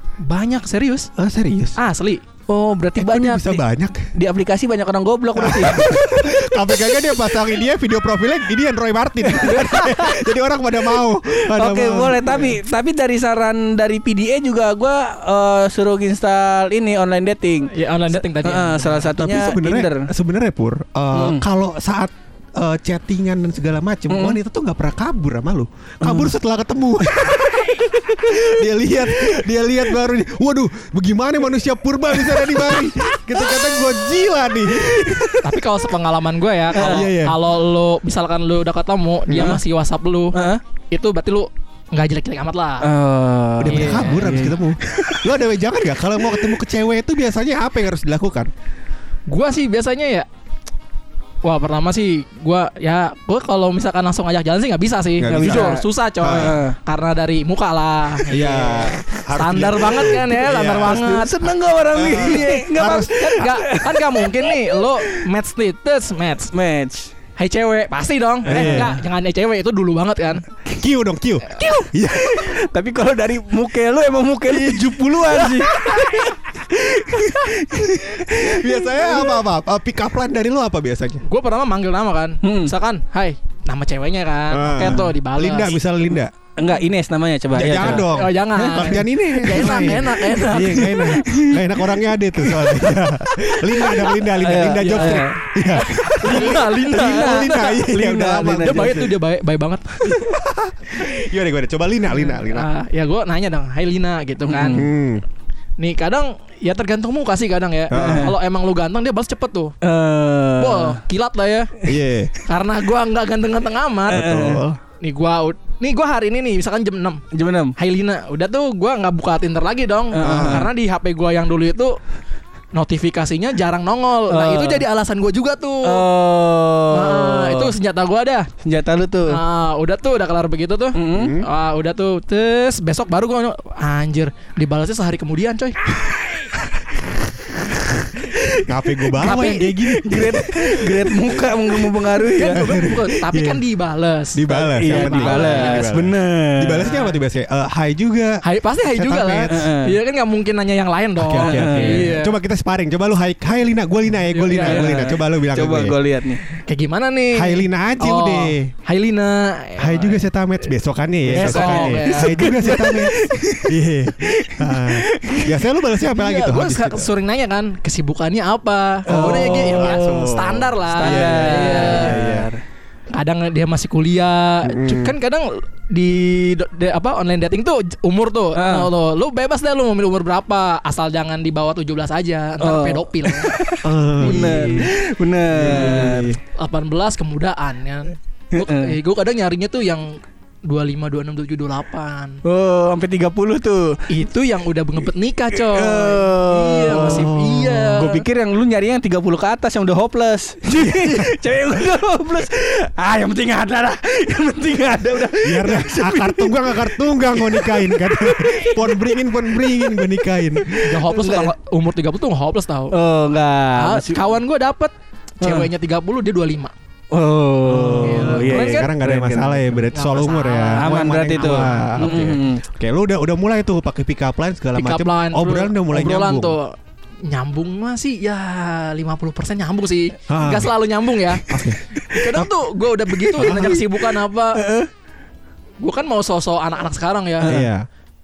banyak serius. Ah serius? Asli. Oh, berarti Eh, kok dia banyak. bisa Di- banyak. Di aplikasi banyak orang goblok berarti. KPK nya dia pasangin dia video profilnya ini yang Roy Martin. Jadi orang pada mau. pada Oke, mau. boleh tapi tapi dari saran dari PDA juga gua eh, suruh install ini online dating. Ya online dating tadi. Eh, Ah, ya. salah Tapi satunya Tinder. Hmm. sebenarnya sebenarnya pur eh, kalau saat eh, chattingan dan segala macam Mm-mm. wanita tuh nggak pernah kabur sama lu kabur Hmm. setelah ketemu dia lihat dia lihat baru dia, waduh bagaimana manusia purba bisa ada di Bali kita kata Godzilla nih Tapi kalau sepengalaman gue ya, kalau Iya, iya. Ah. kalau lu misalkan lu udah ketemu, dia masih WhatsApp lu, Heeh. itu berarti lu nggak jelek-jelek amat lah. Ah, Eh, udah pernah Iya, kabur habis iya. ketemu lu ada wejangan nggak kalau mau ketemu ke cewek itu biasanya apa yang harus dilakukan Gua sih biasanya ya Wah pertama sih gua ya gua kalau misalkan langsung ajak jalan sih nggak bisa sih Nggak Nggak bisa. jujur, susah coy Ah. karena dari muka lah Iya harus standar dilihat. banget kan ya standar Iya. banget seneng gak orang Eh, ini? Enggak harus- kan nggak kan nggak mungkin nih lo match status match match. Hai cewek pasti dong Iya. eh enggak jangan eh cewek itu dulu banget kan Q dong Q Iya Tapi kalau dari muka lu emang muka lu 70-an sih. Biasanya apa-apa Eh, Pick up line dari lu apa biasanya Gua pertama manggil nama kan Hmm. misalkan Hai nama ceweknya kan Ah. oke tuh dibales Linda misalnya Linda Enggak, Ines namanya coba. Ya, Ayo, jangan coba. dong. Oh, jangan. Eh, Kerjaan ini. Gak enak, gak enak, gak enak. Iya, gak enak. Gak enak orangnya ada tuh soalnya. Linda dong, Linda, Linda, Ayo, Linda iya, Job Street. iya. Iya. Linda Linda Linda, Linda. Iya, Iya, Linda, udah lama. Linda. dia baik tuh dia baik baik banget Gimana, gimana? Coba Lina, Lina, Lina. Ah, ya gue nanya dong, Hai Lina gitu kan. Hmm. Nih kadang ya tergantung muka sih kadang ya. Heeh. Kalau emang lu ganteng dia balas cepet tuh. Eh. Wah, kilat lah ya. Iya. Karena gua nggak ganteng-ganteng amat. Betul. Nih gua ud- nih gua hari ini nih misalkan jam 6. Jam enam. Hai Lina, udah tuh gua nggak buka Tinder lagi dong. Karena di HP gua yang dulu itu notifikasinya jarang nongol. Nah, Eh. itu jadi alasan gua juga tuh. Oh. Nah, itu senjata gua dah. senjata lu tuh. Nah, udah tuh udah kelar begitu tuh. Mm-mm. Hmm. Ah, udah tuh, terus besok baru gue anjir dibalasnya sehari kemudian, coy. Ngapain gue bawa Tapi- yang kayak gitu? gini? grade grade muka meng- mempengaruhi Iya. ya. Bukan, bukan. tapi kan dibales. Dibalas. yang Iya penting. dibalas, bener. Dibalasnya apa tuh biasanya? Eh, Hai juga. Hai pasti hai Setan juga lah. match. Heeh. Iya kan nggak mungkin nanya yang lain dong. Oke, oke, oke. Iya. Coba kita sparring. Coba lu hai, hai Lina, gue Lina ya, gue Iya, Lina, iya, gue iya. Lina. Coba lu bilang ke Coba gue. gue lihat nih. Kayak gimana nih? Hai Lina aja Oh, udah. Hai Lina. Hai juga Setamets besokannya ya Besok, besokannya. ya. Hai juga Setamets. Iya. Ah, Biasanya lu balasnya apa lagi Iya, tuh? gue habis suka- itu? sering nanya kan kesibukannya apa. Oh, Oh. iya, gitu, ya, standar lah. Standar. Iya. Iya, iya. kadang dia masih kuliah Cu- kan kadang di, do- di- apa online dating tuh j- umur tuh Ah. Nah, lo lo bebas deh lo mau milih umur berapa asal jangan di bawah 17 aja ntar Oh. pedofil Eh, Bener, Iya, Iya. bener. 18 kemudaan kan gue Heeh. eh, gua kadang nyarinya tuh yang 25, 26, 27, 28 Oh, sampai 30 tuh. itu yang udah ngebet nikah coy Oh. iya masih iya Gue pikir yang lu nyari yang 30 ke atas yang udah hopeless. Cewek yang udah hopeless. Ah, yang penting ada lah. Yang penting ada udah. Biar ah, deh, akar tunggang akar tunggang mau nikahin kan. pon beringin pon beringin gue nikahin. udah hopeless tuh tanggal- umur 30 tuh hopeless tau Oh, enggak. Ah, Masih- kawan gue dapet ceweknya 30 dia 25 Oh, iya, Gila. Keren iya. kan? Sekarang nggak ada Keren, masalah keren. ya berarti Nggak soal umur ya. masalah. Mau Aman yang mana berarti Mm-hmm. yang tuh. tua. Oke. Mm-mm. Oke, lu udah udah mulai tuh pakai pick up line segala Pick up macam. line, oh, Obrolan terus udah mulai obrolan nyambung. tuh nyambung mah sih ya 50% nyambung sih Ah. nggak selalu nyambung ya kadang tuh gue udah begitu ditanya kesibukan apa gue kan mau sosok anak-anak sekarang ya Iya.